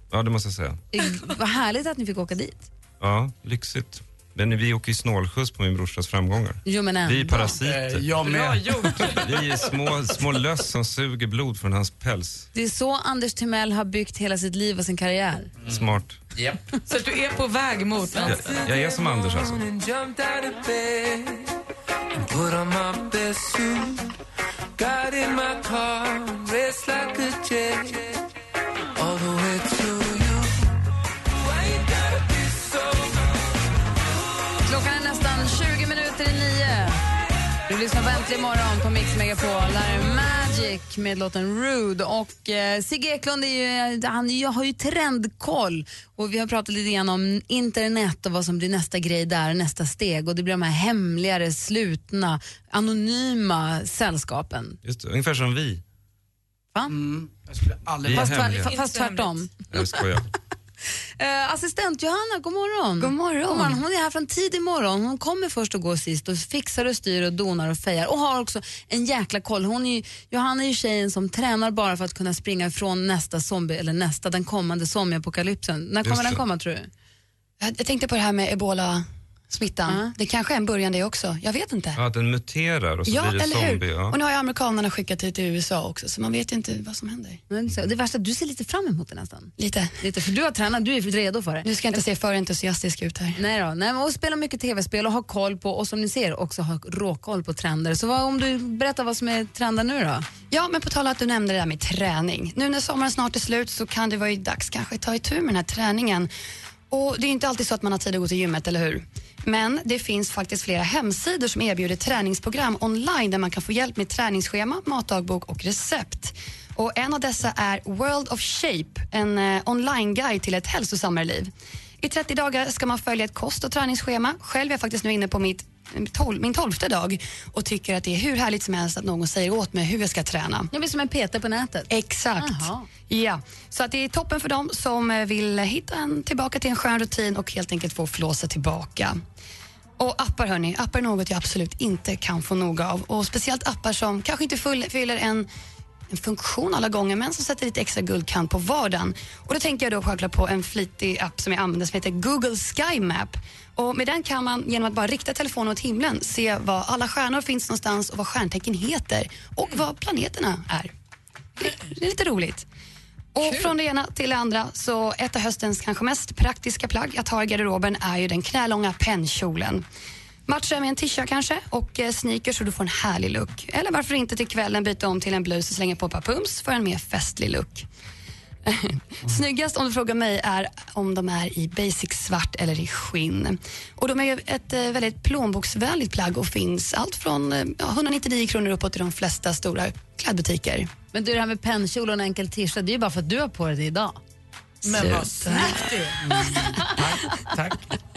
Ja, det måste jag säga. Eh, Vad härligt att ni fick åka dit. Ja, lyxigt. Men vi åker ju snålskjuts på min brorsas framgångar. Jo, men ändå. Vi är parasiter. Eh, jag med. Vi är små, små löss som suger blod från hans päls. Det är så Anders Timell har byggt hela sitt liv och sin karriär. Smart. Yep. Så att du är på väg mot Jag, jag är som Anders alltså. Put on my best suit, got in my car, raced like a jet, all the way på Äntligen morgon på Mix Megapol. Där är Magic med låten Rude. Och eh, Sigge Eklund är ju, han jag har ju trendkoll. Och vi har pratat lite grann om internet och vad som blir nästa grej där, nästa steg. Och det blir de här hemligare, slutna, anonyma sällskapen. Just det, ungefär som vi. Va? Jag skulle aldrig Fast, tvärt, fast tvärtom. Jag skojar. Eh, assistent Johanna, god morgon. God morgon. god morgon. Hon är här från tidig morgon. Hon kommer först och går sist och fixar och styr och donar och fejar och har också en jäkla koll. Hon är ju, Johanna är ju tjejen som tränar bara för att kunna springa ifrån nästa zombie, eller nästa, den kommande zombieapokalypsen. När kommer den komma tror du? Jag, jag tänkte på det här med ebola-smittan. Det kanske är en början det också. Jag vet inte. Ja, att den muterar och så Ja, blir det eller zombie. hur? Ja. Och nu har ju amerikanerna skickat hit till USA också, så man vet ju inte vad som händer. Men så- Det värsta du ser lite fram emot det nästan. Lite. Lite, för du har tränat, du är redo för det. Nu ska jag inte se för entusiastisk ut här. Nej då, nej, och spela mycket tv-spel och ha koll på, och som ni ser också ha råkoll på trender. Så vad, om du berättar vad som är trenden nu då? Ja, men på tal om att du nämnde det där med träning. Nu när sommaren snart är slut så kan det vara ju dags kanske ta itu med den här träningen. Och Det är inte alltid så att man har tid att gå till gymmet, eller hur? Men det finns faktiskt flera hemsidor som erbjuder träningsprogram online där man kan få hjälp med träningsschema, matdagbok och recept. Och En av dessa är World of Shape, en eh, online-guide till ett hälsosammare liv. I 30 dagar ska man följa ett kost och träningsschema. Själv är jag faktiskt nu inne på mitt tol- min tolfte dag och tycker att det är hur härligt som helst att någon säger åt mig hur jag ska träna. Jag blir som en PT på nätet. Exakt. Jaha. Ja, så att det är toppen för dem som eh, vill hitta en, tillbaka till en skön rutin och helt enkelt få flåsa tillbaka. Och appar hörni, appar är något jag absolut inte kan få nog av. Och speciellt appar som kanske inte full, fyller en funktion alla gånger men som sätter lite extra guldkant på vardagen. Och då tänker jag då självklart på en flitig app som jag använder som heter Google Sky Map. Och med den kan man genom att bara rikta telefonen åt himlen se var alla stjärnor finns någonstans och vad stjärntecken heter och vad planeterna är. Det är lite roligt. Och från det ena till det andra, så ett av höstens kanske mest praktiska plagg att ha i garderoben är ju den knälånga pennkjolen. Matcha med en tisha kanske och eh, sneakers så du får en härlig look. Eller varför inte till kvällen byta om till en blus och slänga på ett par pumps för en mer festlig look. Snyggast om du frågar mig är om de är i basic svart eller i skinn. Och de är ett eh, väldigt plånboksvänligt plagg och finns allt från eh, 199 kronor uppåt i de flesta stora klädbutiker. Men du, det här med pennkjol och en enkel tisha, det är ju bara för att du har på dig det idag. Men vad snyggt det är. Tack.